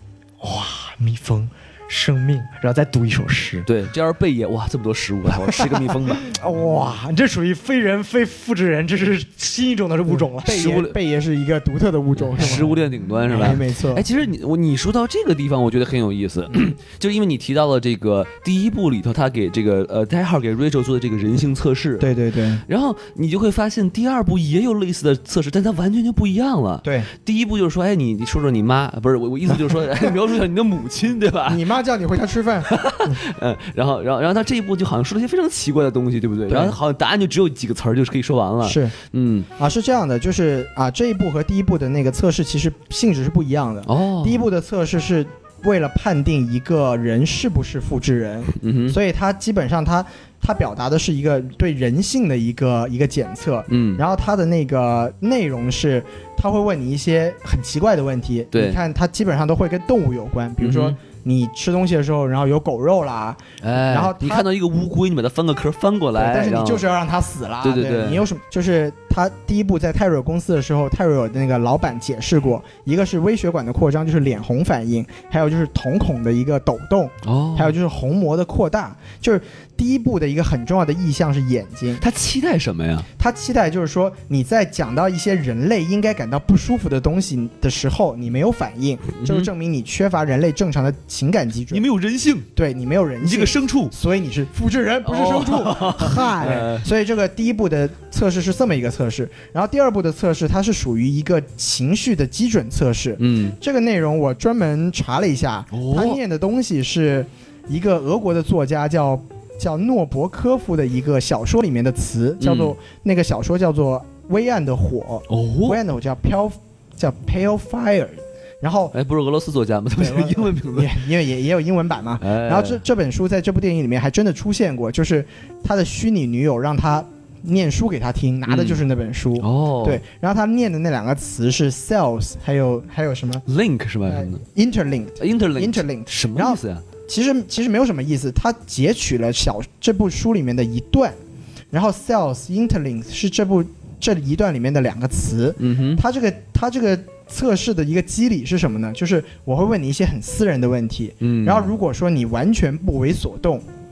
哇，蜜蜂，生命，然后再读一首诗，对，这要是贝爷，哇，这么多食物，啊我吃个蜜蜂 吧。哇，你这属于非人非复制人，这是新一种的物种了。贝食物爷链贝爷是一个独特的物种，是吗食物链顶端是吧哎？没错哎，。其实你我你说到这个地方，我觉得很有意思， 就是因为你提到了这个第一部里头，他给这个呃 d 号给 Rachel 做的这个人性测试，对对对然后你就会发现第二部也有类似的测试，但它完全就不一样了。对，第一部就是说，哎，你你说说你妈，不是我我意思就是 说，哎描述一下你的母亲，对吧？你妈叫你回家吃饭，嗯，然后然后然后他这一部就好像说了一些非常奇怪的东西，对不对？对然后好像答案就只有几个词 儿，就是可以说完了。，是嗯，啊，是这样的，就是啊，这一步和第一步的那个测试其实性质是不一样的。哦，第一，步的测试是为了判定一个人是不是复制人，嗯哼，所以它基本上它它表达的是一个对人性的一个一个检测。嗯，然后它的那个内容是，它会问你一些很奇怪的问题。对你看它基本上都会跟动物有关，比如说嗯你吃东西的时候，然后有狗肉啦，哎，然后他你看到一个乌龟，你把它翻个壳翻过对来，但是然你后就是要让它死啦。对对对对你有什么？就是他第一步在泰瑞尔公司的时候，泰瑞尔的那个老板解释过，一个是微血管的扩张，就是脸红反应，还有就是瞳孔的一个抖动，哦，还有就是虹膜的扩大，就是第一步的一个很重要的意向是眼睛。他期待什么呀？他期待就是说你在讲到一些人类应该感到不舒服的东西的时候，你没有反应，嗯就是证明你缺乏人类正常的情感基准。没有人性，对你没有人性，牲畜。所以你是复制人，不是哦牲 畜。嗨呃，所以这个第一步的测试是这么一个测试，然后第二步的测试它是属于一个情绪的基准测试。嗯，这个内容我专门查了一下，哦他念的东西是一个俄国的作家叫叫诺伯科夫的一个小说里面的词，叫做、那个小说叫做《微暗的火》，嗯哦，微暗的火叫飘叫 Pale Fire，然后哎，不是俄罗斯作家吗？怎么有对 我英文名字也？因为也也有英文版嘛，哎，然后这这本书在这部电影里面还真的出现过，就是他的虚拟女友让他念书给他听，拿的就是那本书。哦，对，然后他念的那两个词是 sales，还有还有什么，link 是吧？呃什么的 interlinked。 ，interlink Interlinked，什么然意后思呀？其实其实没有什么意思，他截取了小这部书里面的一段，然后 sales interlinked 是这部这一段里面的两个词，嗯哼，它这个它这个测试的一个机理是什么呢？就是我会问你一些很私人的问题，嗯，然后如果说你完全不为所动，